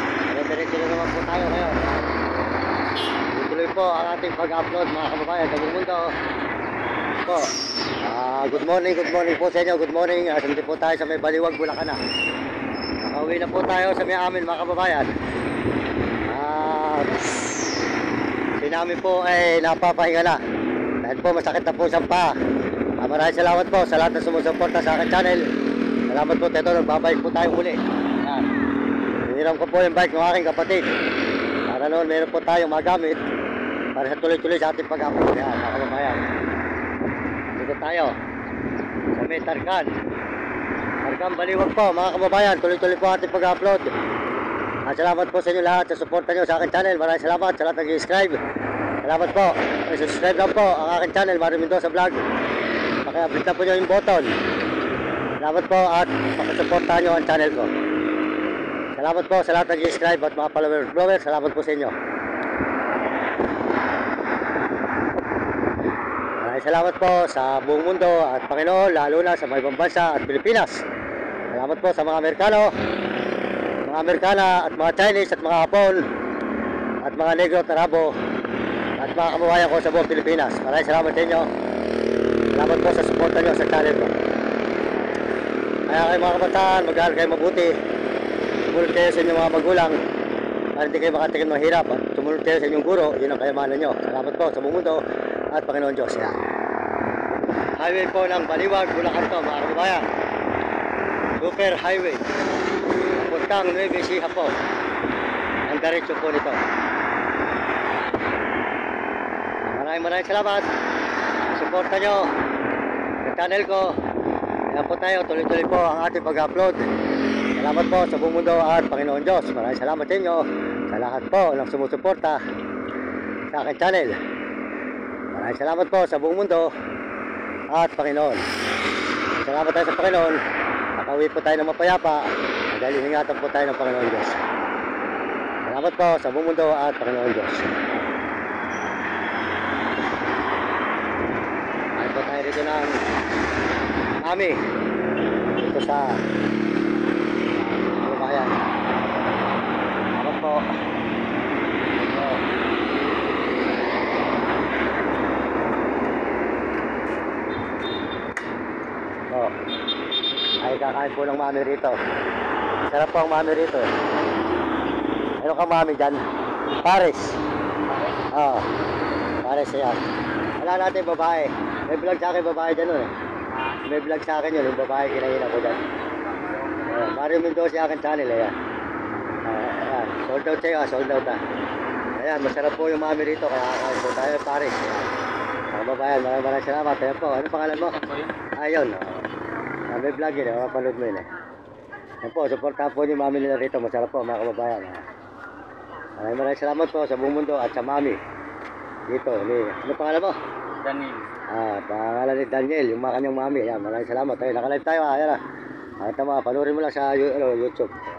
Diretso na naman po tayo ngayon. Tuloy po ang ating pag-upload mga kababayan sa buong mundo. Po. Ah, good morning, good morning po sa inyo. Good morning. Uh, nandito po tayo sa may Baliwag, Bulacan na. Nakauwi na po tayo sa may amin mga kababayan. Ah, si namin po ay napapahinga na. Dahil po masakit na po siyang paa. Ah, maraming salamat po sa lahat na sumusuporta sa akin channel. Salamat po, Teto. Nagbabike po tayo muli. Yan. Hiniram ko po yung bike ng aking kapatid. Para noon meron po tayong magamit para sa tuloy-tuloy sa ating pag-upload. Yan, mga. Dito tayo. Sa may Tarkan. Tarkan Baliwag po, mga kababayan. Tuloy-tuloy po ating pag-upload. At salamat po sa inyo lahat sa suporta nyo sa aking channel. Maraming salamat sa lahat nag-subscribe. Salamat po. Subscribe lang po ang aking channel, Mario Mendoza Vlog. Paki-update na po nyo yung button. Salamat po at pakisuportahan nyo ang channel ko. Salamat po sa lahat nag-subscribe at mga followers, followers. Salamat po sa inyo. Maraming salamat po sa buong mundo at Panginoon, lalo na sa mga ibang bansa at Pilipinas. Salamat po sa mga Amerikano, mga Amerikana at mga Chinese at mga Hapon at mga Negro at Arabo at mga kababayan ko sa buong Pilipinas. Maraming salamat sa inyo. Salamat po sa suporta nyo sa channel ko. Kaya kayo mga kabataan, mag-aaral kayo mabuti. Sumunod kayo sa inyong mga magulang para hindi kayo makatikim ng hirap at sumunod kayo sa inyong guro, yun ang kayamanan nyo. Salamat po sa mundo at Panginoon Diyos. Yan. Highway po ng Baliwag, Bulacan to, mga kababayan. Super highway. Puntang Nueve Ecija po. Ang diretso po nito. Maraming maraming salamat. Suporta nyo sa channel ko. Kaya po tayo, tuloy-tuloy po ang ating pag-upload. Salamat po sa buong mundo at Panginoon Diyos. Maraming salamat sa inyo sa lahat po ng sumusuporta sa aking channel. Maraming salamat po sa buong mundo at Panginoon. Salamat tayo sa Panginoon. Nakauwi po tayo ng mapayapa dahil iningatan po tayo ng Panginoon Diyos. Salamat po sa buong mundo at Panginoon Diyos. Ay po tayo rito ng Ami. Dito sa Lumayan. Salamat po. Ito. Oh. Ay kakain po ng mami rito. Sarap po ang mami rito. Ano ka mami dyan? Paris. Oo. Paris yan. Wala natin babae. May vlog sa akin babae dyan eh. May vlog sa akin yun, yung babae kinahin ako dyan. Uh, Mario Mendoza akin channel eh. Yan. Uh, ayan. Sold out sa'yo, ah, sold out ah. Ayan, masarap po yung mami rito, kaya kakain po tayo Paris. Ayan. Mga babayan, maraming maraming salamat. Ayan po, ano pangalan mo? Ayun. Uh, may vlog yun, eh. mapanood mo yun eh. Yan po, supportahan po yung mami nila rito. Masarap po mga kababayan. ah. Maraming maraming salamat po sa buong mundo at sa mami. Dito, ni, ano pangalan mo? Daniel. Ah, pangalan ni Daniel, yung mga kanyang mami. Yan, maraming salamat. Ayun, nakalive tayo. Ah, yan ah. Ah, tama, panoorin mo lang sa ano, YouTube.